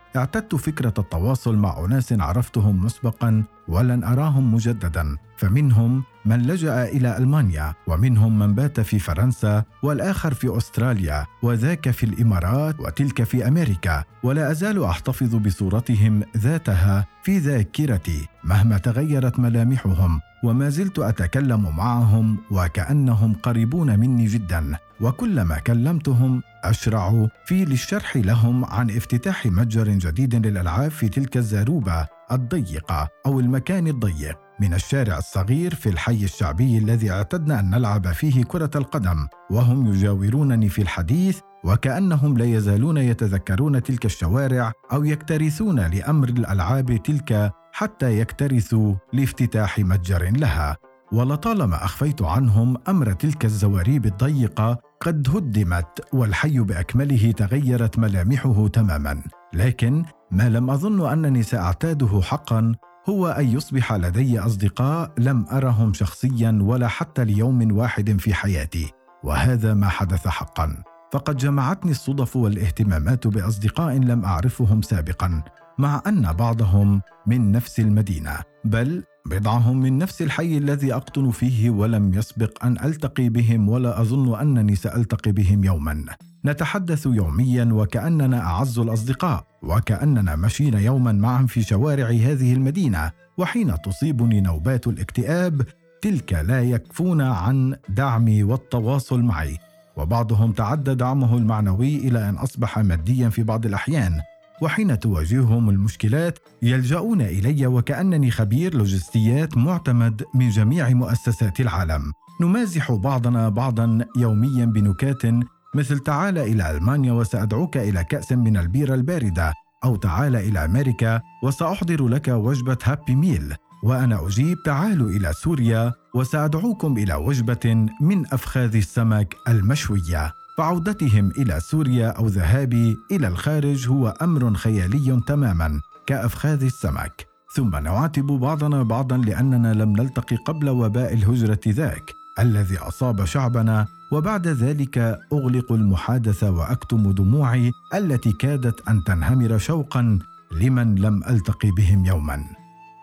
اعتدت فكرة التواصل مع أناس عرفتهم مسبقا ولن أراهم مجددا فمنهم من لجأ إلى ألمانيا ومنهم من بات في فرنسا والآخر في أستراليا وذاك في الإمارات وتلك في أمريكا. ولا أزال أحتفظ بصورتهم ذاتها في ذاكرتي مهما تغيرت ملامحهم وما زلت أتكلم معهم وكأنهم قريبون مني جدا. وكلما كلمتهم أشرع في للشرح لهم عن افتتاح متجر جديد للألعاب في تلك الزاروبة الضيقة أو المكان الضيق. من الشارع الصغير في الحي الشعبي الذي اعتدنا أن نلعب فيه كرة القدم وهم يجاورونني في الحديث وكأنهم لا يزالون يتذكرون تلك الشوارع أو يكترثون لأمر الألعاب تلك حتى يكترثوا لافتتاح متجر لها. ولطالما أخفيت عنهم أمر تلك الزواريب الضيقة قد هدمت والحي بأكمله تغيرت ملامحه تماما. لكن ما لم أظن انني ساعتاده حقا هو أن يصبح لدي أصدقاء لم أرهم شخصيا ولا حتى ليوم واحد في حياتي وهذا ما حدث حقا. فقد جمعتني الصدف والاهتمامات بأصدقاء لم أعرفهم سابقا مع أن بعضهم من نفس المدينة بل بضعهم من نفس الحي الذي أقطن فيه ولم يسبق أن ألتقي بهم ولا أظن أنني سألتقي بهم يوما. نتحدث يوميا وكأننا أعز الأصدقاء وكأننا مشينا يوما معا في شوارع هذه المدينة وحين تصيبني نوبات الاكتئاب تلك لا يكفون عن دعمي والتواصل معي. وبعضهم تعدى دعمه المعنوي إلى أن أصبح ماديا في بعض الأحيان. وحين تواجههم المشكلات يلجؤون إلي وكأنني خبير لوجستيات معتمد من جميع مؤسسات العالم. نمازح بعضنا بعضا يوميا بنكات مثل تعال إلى ألمانيا وسأدعوك إلى كأس من البيره الباردة أو تعال إلى أمريكا وسأحضر لك وجبة هابي ميل وأنا أجيب تعالوا إلى سوريا وسأدعوكم إلى وجبة من أفخاذ السمك المشوية. فعودتهم إلى سوريا أو ذهابي إلى الخارج هو أمر خيالي تماما كأفخاذ السمك. ثم نعاتب بعضنا بعضا لأننا لم نلتقي قبل وباء الهجرة ذاك الذي أصاب شعبنا وبعد ذلك أغلق المحادثة وأكتم دموعي التي كادت أن تنهمر شوقا لمن لم ألتقي بهم يوما.